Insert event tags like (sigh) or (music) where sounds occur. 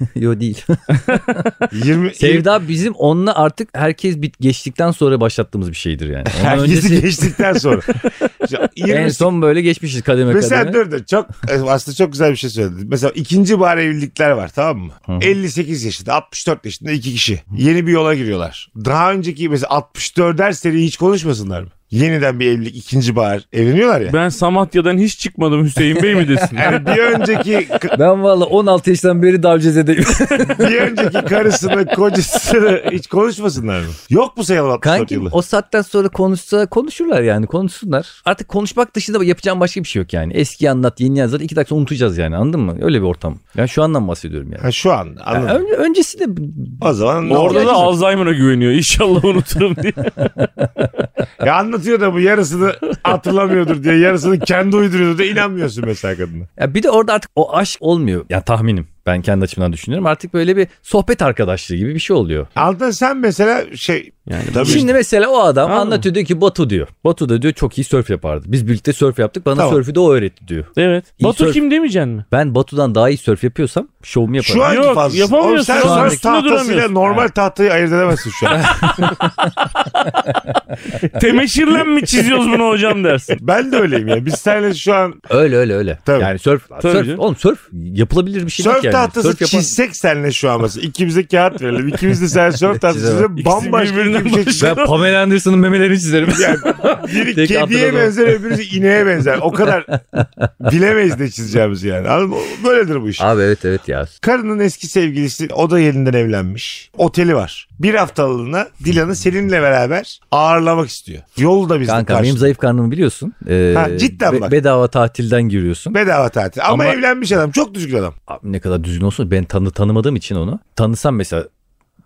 Yo değil. 20, Sevda bizim onunla artık herkes bit geçtikten sonra başlattığımız bir şeydir yani. Onun Herkesi öncesi- geçtikten (laughs) sonra. Şimdi en 20 son böyle geçmişiz kademe Mesela kademe. dur dur çok e, aslında çok güzel bir şey söyledin. Mesela ikinci bahar evlilikler var tamam mı? 58 yaşında 64 yaşında iki kişi. Yeni bir yola giriyorlar. Daha önceki mesela 64'er seri hiç konuşmasınlar mı? Yeniden bir evlilik ikinci bahar evleniyorlar ya. Ben Samatya'dan hiç çıkmadım Hüseyin Bey mi (laughs) desin? Yani bir önceki Ben valla 16 yaştan beri Davceze'deyim. (laughs) bir önceki karısını kocasını hiç konuşmasınlar mı? Yok mu sayalım 64 Kanki yılı? o saatten sonra konuşsa konuşurlar yani konuşsunlar. Artık konuşmak dışında yapacağım başka bir şey yok yani. Eski anlat yeni yaz zaten iki dakika sonra unutacağız yani anladın mı? Öyle bir ortam. Yani şu andan bahsediyorum yani. Ha, şu an anladım. Yani ön- öncesi de o zaman ne Orada olacak? da Alzheimer'a güveniyor. İnşallah unuturum (laughs) diye. Ya anlatıyor da bu yarısını hatırlamıyordur diye yarısını kendi uyduruyordur da inanmıyorsun mesela kadına. ya bir de orada artık o aşk olmuyor. Ya tahminim ben kendi açımdan düşünüyorum. Artık böyle bir sohbet arkadaşlığı gibi bir şey oluyor. Altan sen mesela şey Yani Tabii. Şimdi işte. mesela o adam Anladım. anlatıyor diyor ki Batu diyor. Batu da diyor çok iyi sörf yapardı. Biz birlikte sörf yaptık bana Tamam. sörfü de o öğretti diyor. evet. İyi Batu sörf- kim demeyeceksin (laughs) mi? Ben Batu'dan daha iyi sörf yapıyorsam şovumu yaparım. Şu anki Yok, fazlası. yapamıyorsun. Oğlum sen Şu sörf an üstünde tahtasıyla duramıyorsun. normal tahtayı ayırt edemezsin şu an. Temeşirle mi çiziyoruz bunu hocam (laughs) dersin. ben de öyleyim ya. Biz seninle şu an Öyle öyle öyle. Tabii. Yani sörf, sörf- canım. oğlum sörf yapılabilir bir şey sörf değil ki yani. tahtası Sörf yapan- çizsek seninle şu an mesela. İkimize kağıt verelim. İkimiz de sen (laughs) sörf tahtasıyla Çizemem. bambaşka birbirinden bir şey başka. çizelim. Ben Pamela Anderson'ın memelerini çizerim. Biri Tek kediye hatırladım. benzer öbürü ineğe benzer. O kadar (laughs) bilemeyiz ne çizeceğimiz yani. Anladın mı? Böyledir bu iş. (laughs) Abi evet evet ya. Karının eski sevgilisi o da yerinden evlenmiş. Oteli var. Bir haftalığına Dilan'ı seninle beraber ağırlamak istiyor. Yolu da bizim Kanka karşı. benim zayıf karnımı biliyorsun. Ee, Ha, cidden bak. Bedava tatilden giriyorsun. Bedava tatil. Ama, Ama- evlenmiş adam. Çok düzgün adam. Abi ne kadar düzgün olsun ben tanı tanımadığım için onu. Tanısam mesela